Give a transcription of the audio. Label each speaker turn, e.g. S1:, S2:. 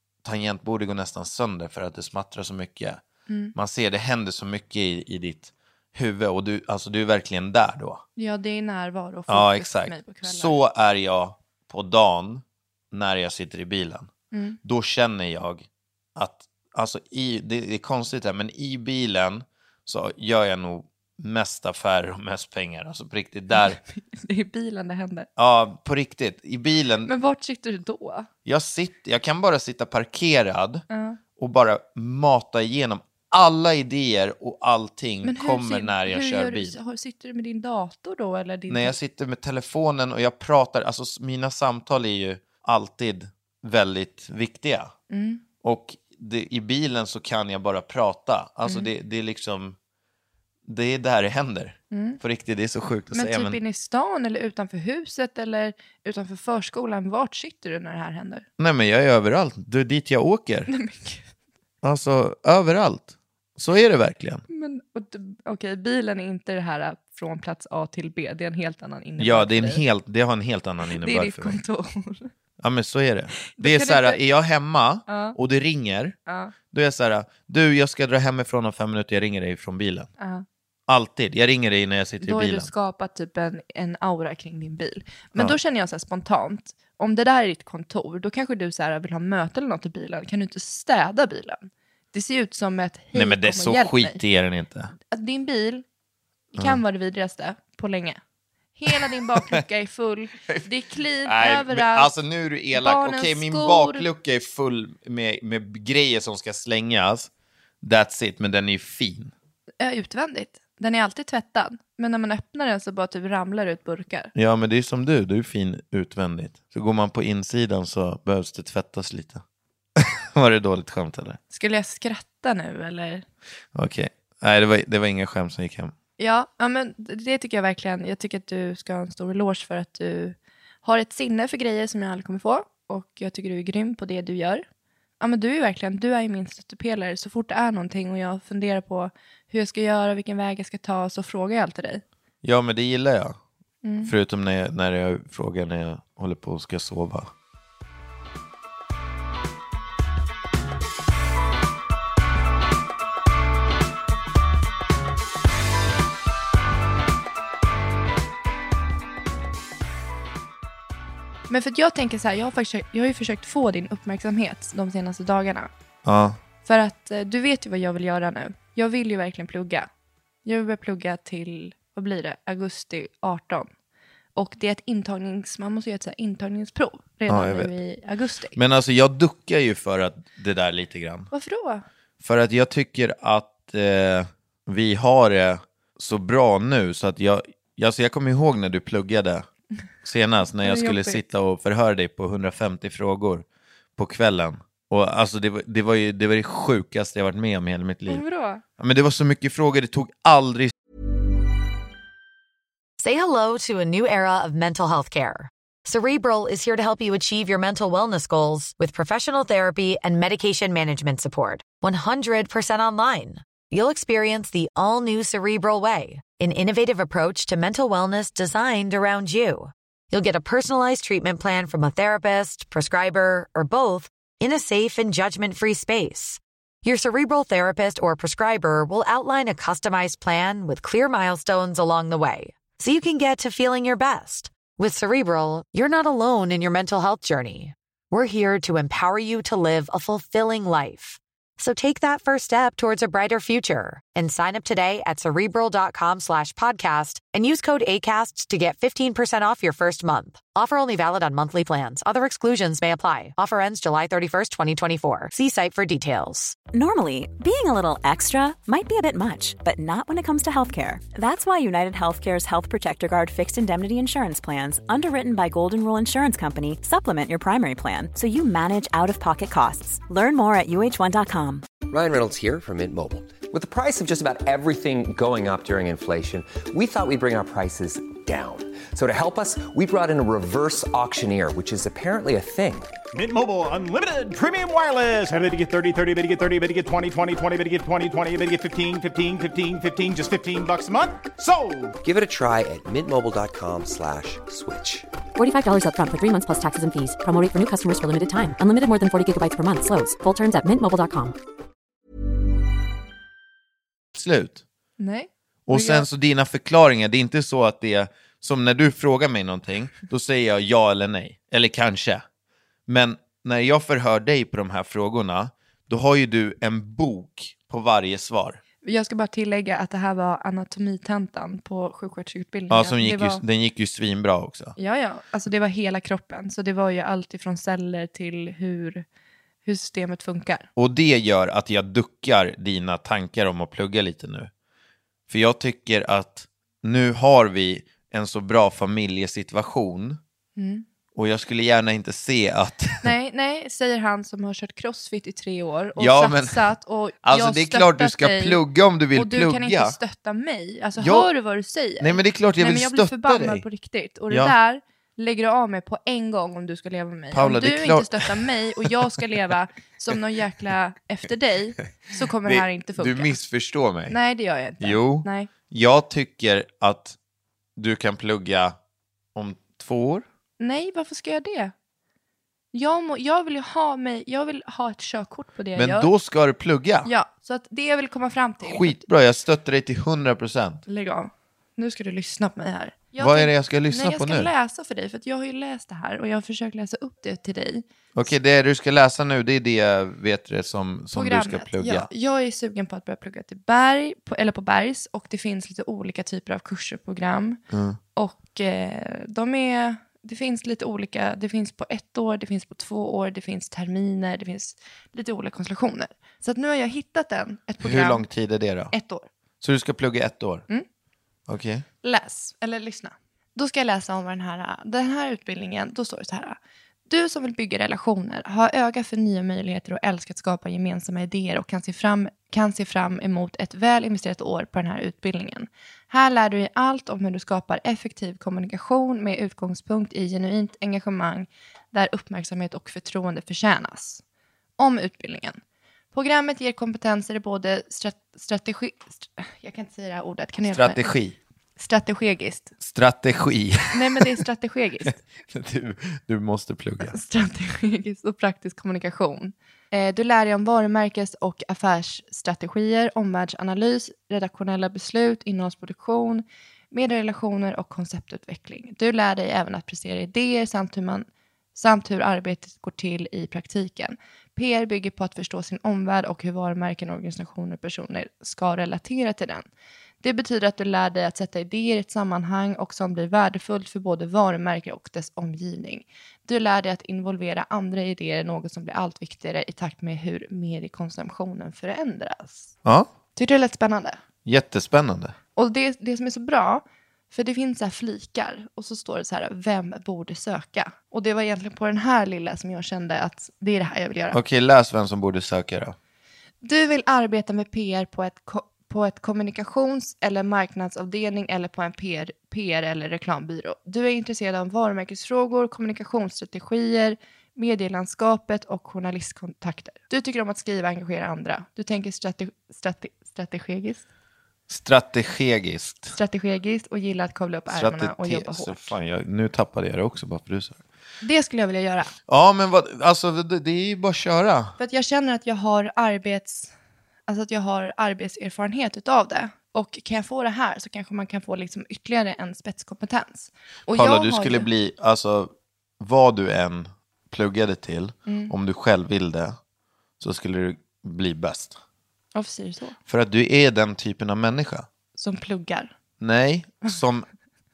S1: tangentbordet går nästan sönder för att det smattrar så mycket. Man ser det händer så mycket i, i ditt huvud och du, alltså du är verkligen där då.
S2: Ja, det är närvaro och fokus
S1: Ja,
S2: för mig
S1: exakt.
S2: på kvällar.
S1: Så är jag på dagen när jag sitter i bilen.
S2: Mm.
S1: Då känner jag att, alltså i, det, det är konstigt här, men i bilen så gör jag nog mest affärer och mest pengar. Alltså på riktigt, där,
S2: Det är i bilen det händer.
S1: ja på riktigt, i bilen,
S2: Men vart sitter du då?
S1: jag, sitter, jag kan bara sitta parkerad och bara mata igenom alla idéer och allting
S2: Men hur
S1: kommer
S2: sit-
S1: när jag
S2: hur
S1: kör
S2: gör
S1: bil.
S2: Du, har- sitter du med din dator då? Eller din
S1: när jag sitter med telefonen och jag pratar, alltså s- mina samtal är ju alltid väldigt viktiga.
S2: Mm.
S1: Och det, i bilen så kan jag bara prata. Alltså
S2: Mm.
S1: det, det är liksom, det är där det händer. På riktigt, det är så sjukt att
S2: Mm. men
S1: säga.
S2: typ
S1: men,
S2: inne i stan eller utanför huset eller utanför förskolan, vart sitter du när det här händer?
S1: Nej men jag är överallt, det är dit jag åker.
S2: Men gud,
S1: Alltså överallt. Så är det verkligen.
S2: Men, och du- Okej, bilen är inte det här äh, från plats A till B, det är en helt annan innebörd
S1: Ja, det, är en
S2: för dig.
S1: helt, det har en helt annan innebörd
S2: Det är ditt
S1: för mig.
S2: kontor.
S1: Ja men så är det. Det är
S2: kan
S1: så här,
S2: du inte-
S1: är jag hemma
S2: Ja.
S1: och det ringer,
S2: Ja,
S1: då är jag så här, du jag ska dra hemifrån om fem minuter, jag ringer dig från bilen.
S2: ja.
S1: Alltid. Jag ringer dig när jag sitter
S2: Då
S1: i
S2: har du
S1: bilen.
S2: skapat typ en, en aura kring din bil. Men då känner jag så här spontant, om det där är ditt kontor, då kanske du så här vill ha möte eller något i bilen, kan du inte städa bilen? Det ser ut som ett hej,
S1: Nej men det är
S2: kom och
S1: så
S2: hjälp mig.
S1: skitig är den inte.
S2: att Alltså, din bil kan vara det vidrigaste på länge. Hela din baklucka är full, det är clean
S1: men,
S2: överallt.
S1: alltså nu är du elak.
S2: Barnens
S1: Okej, min
S2: skor.
S1: baklucka är full med, med grejer som ska slängas. That's it, men den är ju fin.
S2: Ö, Utvändigt. Den är alltid tvättad, men när man öppnar den så bara typ ramlar ut burkar.
S1: Ja, men det är som du. Du är fin utvändigt. Så går man på insidan så behövs det tvättas lite. var det dåligt skämt eller?
S2: Skulle jag skratta nu eller?
S1: Okej. Nej, det var, det var inga skämt som gick hem.
S2: Ja, ja men det tycker jag verkligen. Jag tycker att du ska ha en stor eloge för att du har ett sinne för grejer som jag aldrig kommer få. Och jag tycker du är grym på det du gör. ja, men du är ju verkligen du är ju min stöttepelare. Så fort det är någonting och jag funderar på hur jag ska göra, vilken väg jag ska ta, så frågar jag alltid dig.
S1: Ja, men det gillar jag.
S2: Mm.
S1: Förutom när jag, när jag frågar när jag håller på och ska sova.
S2: Men för att jag tänker så här, jag har, faktiskt, jag har ju försökt få din uppmärksamhet de senaste dagarna.
S1: Ja,
S2: För att eh, du vet ju vad jag vill göra nu. Jag vill ju verkligen plugga. Jag vill börja plugga till, vad blir det, augusti 18. Och det är ett intagnings, man måste göra ett så här intagningsprov redan
S1: Ja, jag
S2: nu i augusti.
S1: men alltså jag duckar ju för att det där lite grann.
S2: Varför då?
S1: För att jag tycker att eh, vi har det så bra nu så att jag, alltså jag kommer ihåg när du pluggade senast när
S2: Det är
S1: jag skulle
S2: jobbigt.
S1: sitta och förhöra dig på 150 frågor på kvällen. Och alltså det, var- det var ju det, var det sjukaste jag varit med om i hela mitt liv.
S2: Varför då?
S1: Ja, Men det var så mycket frågor, det tog aldrig
S3: Say hello to a new era of mental health care. Cerebral is here to help you achieve your mental wellness goals with professional therapy and medication management support. 100% online. You'll experience the all new Cerebral Way, an innovative approach to mental wellness designed around you. You'll get a personalized treatment plan from a therapist, prescriber, or both in a safe and judgment free space. Your cerebral therapist or prescriber will outline a customized plan with clear milestones along the way so you can get to feeling your best. With Cerebral, you're not alone in your mental health journey. We're here to empower you to live a fulfilling life. So take that first step towards a brighter future and sign up today at cerebral.com slash podcast and use code ACAST to get 15% off your first month. Offer only valid on monthly plans. Other exclusions may apply. Offer ends July 31st, 2024. See site for details.
S4: Normally, being a little extra might be a bit much, but not when it comes to healthcare. That's why United Healthcare's Health Protector Guard fixed indemnity insurance plans, underwritten by Golden Rule Insurance Company, supplement your primary plan so you manage out of pocket costs. Learn more at uh1.com.
S5: Ryan Reynolds here from Mint Mobile. With the price of just about everything going up during inflation, we thought we'd bring our prices down. So to help us, we brought in a reverse auctioneer, which is apparently a thing.
S6: Mint Mobile unlimited premium wireless. Ready to get 30, 30, bit to get 30, bit to get 20, 20, 20, bit to get 20, 20, bit to get 15, 15, 15, 15 just 15 bucks a month. Sold.
S5: Give it a try at mintmobile.com slash switch.
S7: $45 upfront for three months plus taxes and fees. Promo rate for new customers for limited time. Unlimited more than 40 gigabytes per month. Slows. Full terms at mintmobile.com.
S1: slut.
S2: Nej.
S1: Och
S2: Men
S1: sen
S2: jag-
S1: så dina förklaringar, det är inte så att det är som när du frågar mig någonting, då säger jag ja eller nej, eller kanske. Men när jag förhör dig på de här frågorna, då har ju du en bok på varje svar.
S2: Jag ska bara tillägga att det här var anatomitantan på sjuksköterskeutbildningen.
S1: Ja, som gick
S2: det var,
S1: ju, den gick ju svinbra också.
S2: Ja, ja. Alltså det var hela kroppen. Så det var ju allt ifrån celler till hur, hur systemet funkar.
S1: Och det gör att jag duckar dina tankar om att plugga lite nu. För jag tycker att nu har vi en så bra familjesituation
S2: Mm.
S1: och jag skulle gärna inte se att
S2: Nej, nej, säger han som har kört crossfit i tre år och
S1: Ja, men-
S2: satsat. Och
S1: Alltså
S2: jag
S1: det är klart du
S2: stöttat
S1: ska
S2: dig,
S1: plugga om du vill
S2: Och du
S1: plugga.
S2: kan inte stötta mig. Alltså
S1: Jag-
S2: hör du vad du säger?
S1: Nej men det är klart jag
S2: Nej,
S1: vill
S2: men jag blir
S1: stötta
S2: förbannad
S1: dig.
S2: på riktigt. Och
S1: Ja.
S2: det där lägger du av mig på en gång om du ska leva med mig.
S1: Paula,
S2: om
S1: det är
S2: du
S1: klart-
S2: inte stöttar mig och jag ska leva som någon jäkla efter dig så kommer det, här inte funka.
S1: du missförstår mig.
S2: Nej, det gör jag inte.
S1: Jo.
S2: Nej.
S1: Jag tycker att du kan plugga om två år.
S2: Nej, varför ska jag det? Jag, må, jag, vill ju ha mig, jag vill ha ett körkort på det jag
S1: Men
S2: gör.
S1: då ska du plugga.
S2: Ja, så att det jag vill komma fram till.
S1: Skitbra, jag stöttar dig till 100 procent.
S2: Lägg av. Nu ska du lyssna på mig här. Jag
S1: Vad är
S2: tänk-
S1: det jag ska lyssna
S2: Nej,
S1: på nu?
S2: Jag ska läsa för dig, för att jag har ju läst det här och jag har försökt läsa upp det till dig.
S1: Okej, det du ska läsa nu, det är det vet du, som, som du ska
S2: programmet.
S1: plugga.
S2: Ja, jag är sugen på att börja plugga till Berg, på, eller på Bergs och det finns lite olika typer av kurser och program.
S1: Mm.
S2: Och eh, de är, det finns lite olika, det finns på ett år, det finns på två år, det finns terminer, det finns lite olika konstellationer. Så att nu har jag hittat en, ett program,
S1: Hur lång tid är det då?
S2: ett år.
S1: Så du ska plugga ett år?
S2: Mm.
S1: Okej.
S2: Läs, eller lyssna. Då ska jag läsa om vad den här, den här utbildningen, då står det så här. Du som vill bygga relationer, ha öga för nya möjligheter och älskar att skapa gemensamma idéer och kan se, fram, kan se fram emot ett väl investerat år på den här utbildningen. Här lär du dig allt om hur du skapar effektiv kommunikation med utgångspunkt i genuint engagemang där uppmärksamhet och förtroende förtjänas. om utbildningen. Programmet ger kompetenser i både stra- strategi... St- jag kan inte säga det här ordet. Kan ni hjälpa mig?
S1: Strategi.
S2: Strategiskt.
S1: Strategi.
S2: Nej, men det är strategiskt.
S1: Du, du måste plugga.
S2: strategisk och praktisk kommunikation. Eh, Du lär dig om varumärkes och affärsstrategier, omvärldsanalys, redaktionella beslut, innehållsproduktion, medierelationer och konceptutveckling. Du lär dig även att prestera idéer samt hur, man, samt hur arbetet går till i praktiken. PR bygger på att förstå sin omvärld och hur varumärken, organisationer och personer ska relatera till den. Det betyder att du lär dig att sätta idéer i ett sammanhang och som blir värdefullt för både varumärke och dess omgivning. Du lär dig att involvera andra idéer, något som blir allt viktigare i takt med hur mediekonsumtionen förändras.
S1: Ja,
S2: Tyckte du det lät spännande?
S1: jättespännande.
S2: Och det, det som är så bra, för det finns så här flikar och så står det så här, vem borde söka? Och det var egentligen på den här lilla som jag kände att det är det här jag vill göra.
S1: Okej, läs vem som borde söka då.
S2: Du vill arbeta med PR på ett, ko- på ett kommunikations eller marknadsavdelning eller på en PR, PR eller reklambyrå. Du är intresserad av varumärkesfrågor, kommunikationsstrategier, medielandskapet och journalistkontakter. Du tycker om att skriva och engagera andra. Du tänker strate, strate, strategiskt,
S1: Strategiskt.
S2: strategiskt och gillar att kavla upp ärmarna och
S1: Stratete-
S2: jobba
S1: så
S2: hårt.
S1: Fan, jag, nu tappade jag det också bara för du sa det.
S2: Det skulle jag vilja göra.
S1: Ja, men vad, alltså det, det är ju bara att köra.
S2: För att jag känner att jag har arbets... Alltså att jag har arbetserfarenhet utav det. Och kan jag få det här så kanske man kan få liksom ytterligare en spetskompetens. Och
S1: Paula,
S2: jag
S1: du
S2: har
S1: skulle
S2: ju-
S1: bli, alltså vad du än pluggade till,
S2: Mm.
S1: om du själv vill det, så skulle du bli bäst.
S2: Varför säger du så?
S1: För att du är den typen av människa.
S2: Som pluggar.
S1: Nej, som